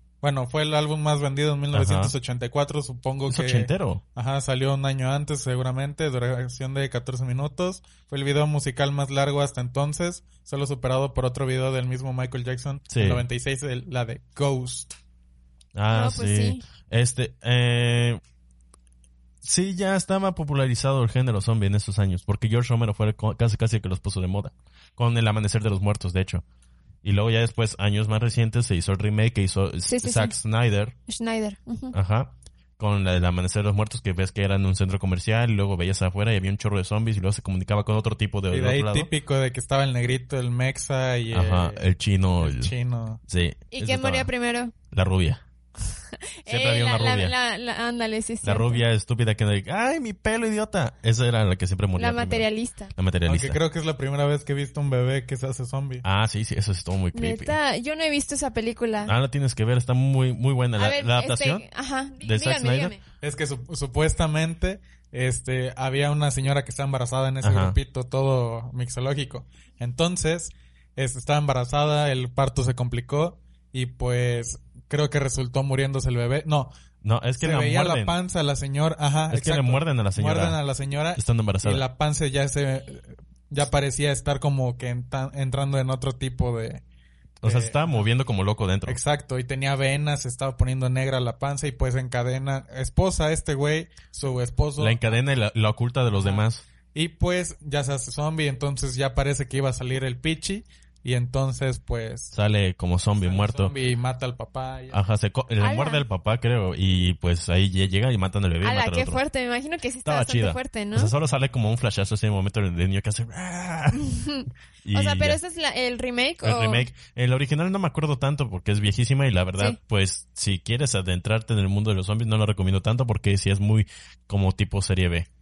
bueno, fue el álbum más vendido en 1984, supongo Es que ochentero. Ajá, salió un año antes seguramente, duración de 14 minutos. Fue el video musical más largo hasta entonces, solo superado por otro video del mismo Michael Jackson, Sí. el 96, el- la de Ghost. Ah, no, pues sí. sí. Este, eh, sí, ya estaba popularizado el género zombie en esos años, porque George Romero fue el co- casi casi el que los puso de moda, con el amanecer de los muertos, de hecho. Y luego ya después, años más recientes, se hizo el remake que hizo Sí, sí, Zack sí. Snyder, Schneider. ujú. ajá, con la- el amanecer de los muertos, que ves que era en un centro comercial, y luego veías afuera y había un chorro de zombies, y luego se comunicaba con otro tipo de, Y del de ahí otro lado. típico de que estaba el negrito, el mexa y Ajá, eh, el chino, el el- chino. sí. ¿Y ese quién moría estaba. primero? La rubia. Siempre Eh, había una la, la- rubia. la- la- ándale, sí, sí. La rubia estúpida que ay, mi pelo idiota. Esa era la que siempre moría. La primero. materialista. La materialista. Aunque creo que es la primera vez que he visto un bebé que se hace zombie. Ah, sí, sí, eso estuvo muy creepy. Neta, yo no he visto esa película. Ah, la tienes que ver, está muy muy buena la, A ver, la adaptación. este, ajá, di- de Zack dígame, Snyder. dígame. Es que sup- supuestamente este había una señora que está embarazada en ese Ajá. grupito todo mixológico. Entonces, este, estaba embarazada, el parto se complicó y pues creo que resultó muriéndose el bebé. No, No, es que se la veía muerden. la panza la señora, ajá, es que le exacto. muerden a la señora Muerden a la señora estando embarazada. y la panza ya se ya parecía estar como que enta- entrando en otro tipo de o sea, se eh, estaba moviendo como loco dentro. Exacto, y tenía venas, se estaba poniendo negra la panza y pues encadena esposa este güey, su esposo La encadena y la, la oculta de los Ajá. demás. y pues ya se hace zombie, entonces ya parece que iba a salir el pichi y entonces pues Sale como zombie sale muerto. Ah, zombie y mata al papá. y- Ajá, se co- le Ala. muerde el papá, creo, y pues ahí lle- llega y matan al bebé y Ala, matan al qué otro. fuerte. Me imagino que sí está Estaba bastante chida. fuerte, ¿no? O sea, solo sale como un flashazo ese momento del niño que hace. "Ah", Y O sea, pero ya. ese es la- el remake. El o- remake. El original no me acuerdo tanto porque es viejísima y la verdad, Sí. pues si quieres adentrarte en el mundo de los zombies no lo recomiendo tanto porque si es muy como tipo serie B,